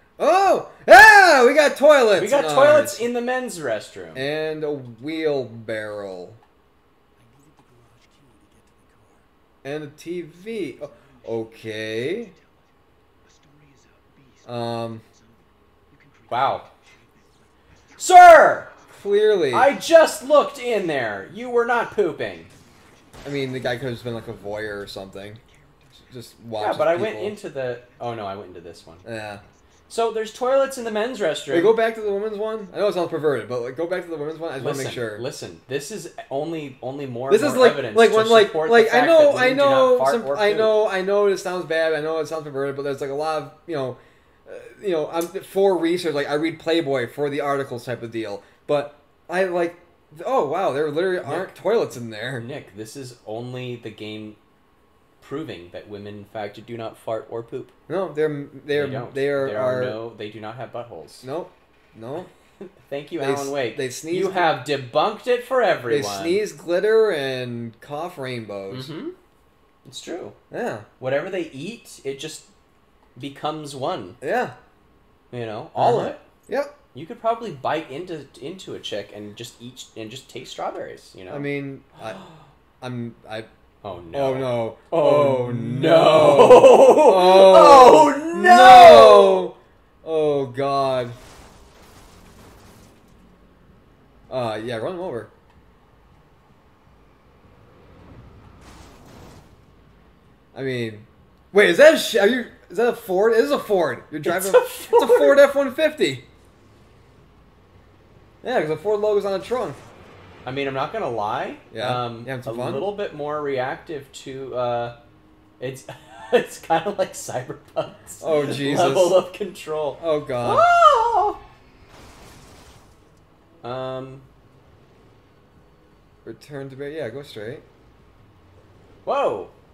Oh! Ah! We got toilets! We got in toilets ours. in the men's restroom. And a wheelbarrow. I needed the garage key to get to the car. And a TV. Oh, okay. A story is a beast. Um, You can create Wow. Sir! clearly. I just looked in there. You were not pooping. I mean, the guy could have been like a voyeur or something. Just watch. Yeah, but I went into the. Oh no, I went into this one. Yeah. So there's toilets in the men's restroom. Wait, go back to the women's one. I know it sounds perverted, but like, go back to the women's one. I just want to make sure. listen. This is only only more. This more is like evidence like when like like I know I know some I know I know this sounds bad. I know it sounds perverted, but there's like a lot of you know, you know, I'm for research. Like I read Playboy for the articles type of deal, but I like. Oh wow, there literally aren't toilets in there. Nick, this is only the game proving that women, in fact, do not fart or poop. No, they're they're they don't. they are, there are are no. They do not have buttholes. no no. Thank you, They Alan Wake. they sneeze- You have debunked it for everyone. They sneeze glitter and cough rainbows. Mm-hmm. It's true. Yeah, Whatever they eat, it just becomes one. yeah, You know, all Uh-huh. of it. yep. You could probably bite into into a chick and just eat and just taste strawberries. You know. I mean, I, I'm I. oh no. Oh no! Oh, no. Oh, Oh, no. no! Oh god. Uh, yeah, run him over. I mean, wait, is that a sh- are you? Is that a Ford? It is a Ford. You're driving. a It's a Ford F one fifty. Yeah, because the Ford logo's on the trunk. I mean, I'm not gonna lie. Yeah? Um, You having a fun? little bit more reactive to. Uh, it's it's kind of like Cyberpunk's Oh, Jesus. level of control. Oh god. Oh! Um. Return to base. Yeah, go straight. Whoa.